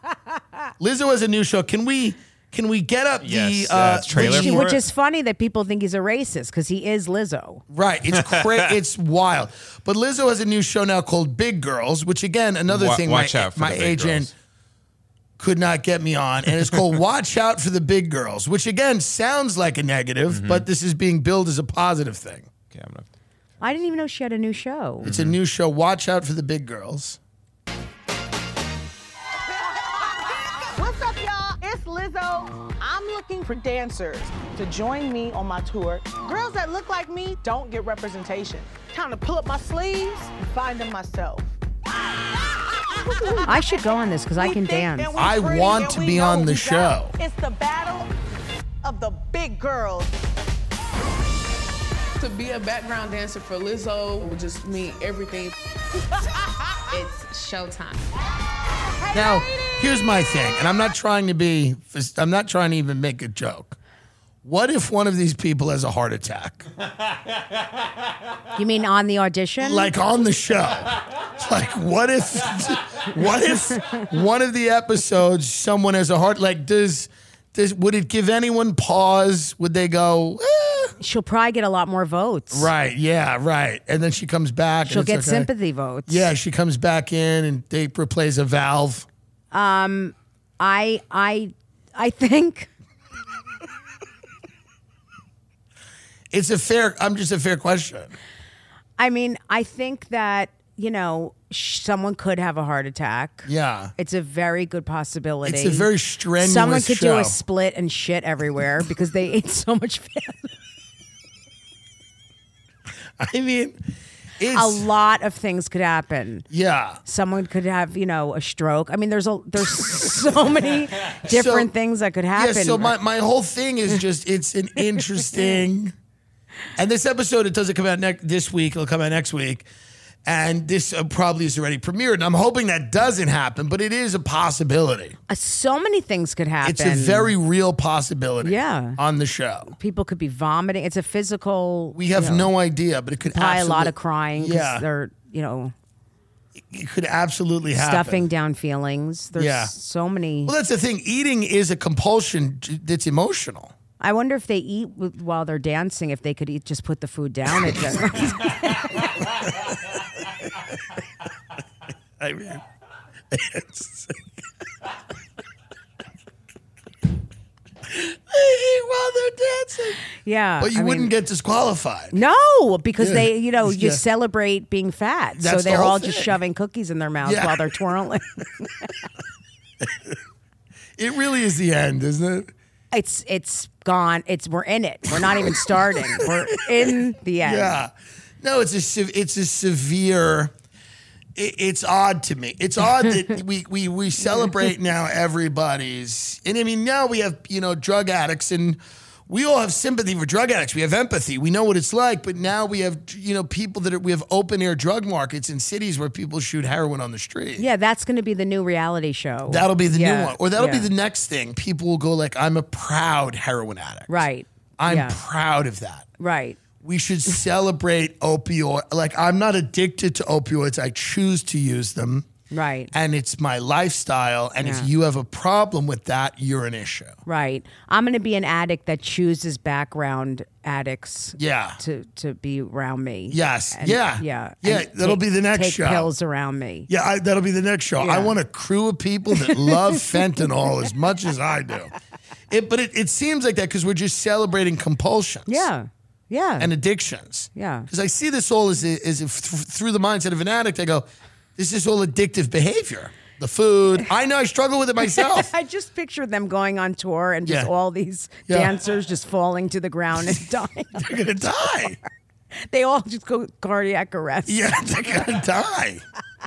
Lizzo has a new show. Can we. Can we get up Yes, the uh, trailer the- for which it? is funny that people think he's a racist because he is Lizzo. Right, it's cra- it's wild. But Lizzo has a new show now called Big Girls, which again another Wa- thing watch my, out for my the big agent girls. could not get me on, and it's called Watch Out for the Big Girls, which again sounds like a negative, Mm-hmm. but this is being billed as a positive thing. Okay, I'm gonna- I didn't even know she had a new show. It's Mm-hmm. a new show. Watch out for the big girls. What's up, y'all? It's Lizzo. I'm looking for dancers to join me on my tour. Girls that look like me don't get representation. Time to pull up my sleeves and find them myself. I should go on this because I We can think and dance. we I pretty want and to we be know on the we show. got it. It's the battle of the big girls. To be a background dancer for Lizzo would just mean everything. It's showtime. Now, here's my thing, and I'm not trying to be. I'm not trying to even make a joke. What if one of these people has a heart attack? You mean on the audition? like on the show. Like what if what if one of the episodes someone has a heart like does does would it give anyone pause? Would they go eh? she'll probably get a lot more votes. right, yeah, right. And then she comes back She'll and get it's okay. sympathy votes. Yeah, she comes back in and they replace a valve. I I I think It's a fair I'm just a fair question. I mean, I think that, you know, sh- someone could have a heart attack. Yeah. It's a very good possibility. It's a very strenuous Someone could do show. a split and shit everywhere because they ate so much food. I mean it's a lot of things could happen. yeah. Someone could have, you know, a stroke. I mean, there's a there's so many different So- things that could happen. Yeah, so my, my whole thing is just it's an interesting and this episode it doesn't come out next this week, it'll come out next week. And this uh, probably is already premiered. And I'm hoping that doesn't happen, but it is a possibility. Uh, so many things could happen. It's a very real possibility Yeah. on the show. people could be vomiting. It's a physical We have no idea, but it could probably a lot absolute- of crying 'cause Yeah. they're you know, it could absolutely happen. stuffing down feelings. There's Yeah. so many. Well, that's the thing. Eating is a compulsion that's emotional. I wonder if they eat with, while they're dancing, if they could eat, just put the food down. It just- I mean, it's- I eat while they're dancing. yeah. But you I mean- wouldn't get disqualified. No, because Yeah. they, you know, you Yeah. celebrate being fat. so That's the they're whole all just thing. shoving cookies in their mouths Yeah. while they're twirling. It really is the end, isn't it? it's it's gone. It's we're in it. We're not even starting. we're in the end. Yeah. No, it's a se- it's a severe. It, it's odd to me. It's odd that we we we celebrate now everybody's, and I mean now we have you know drug addicts and. We all have sympathy for drug addicts. We have empathy. We know what it's like. But now we have, you know, people that are, we have open air drug markets in cities where people shoot heroin on the street. Yeah, that's going to be the new reality show. That'll be the Yeah, new one, or that'll yeah. be the next thing. People will go like, "I'm a proud heroin addict. right, I'm Yeah. proud of that." right. we should celebrate opioid. Like I'm not addicted to opioids. I choose to use them, Right. and it's my lifestyle. And Yeah. if you have a problem with that, you're an issue. Right. I'm going to be an addict that chooses background addicts Yeah. to to be around me. Yes. And- yeah. Yeah. Yeah. And That'll take- be the next take show. pills around me. Yeah, I, that'll be the next show. Yeah. I want a crew of people that love fentanyl as much as I do. It, but it, it seems like that because we're just celebrating compulsions. Yeah. Yeah. and addictions. Yeah. Because I see this all as, a, as if th- through the mindset of an addict, I go, this is all addictive behavior. The food. I know I struggle with it myself. I just picture them going on tour and just Yeah. all these Yeah. dancers just falling to the ground and dying. they're going to die. they all just go cardiac arrest. Yeah, they're going to die.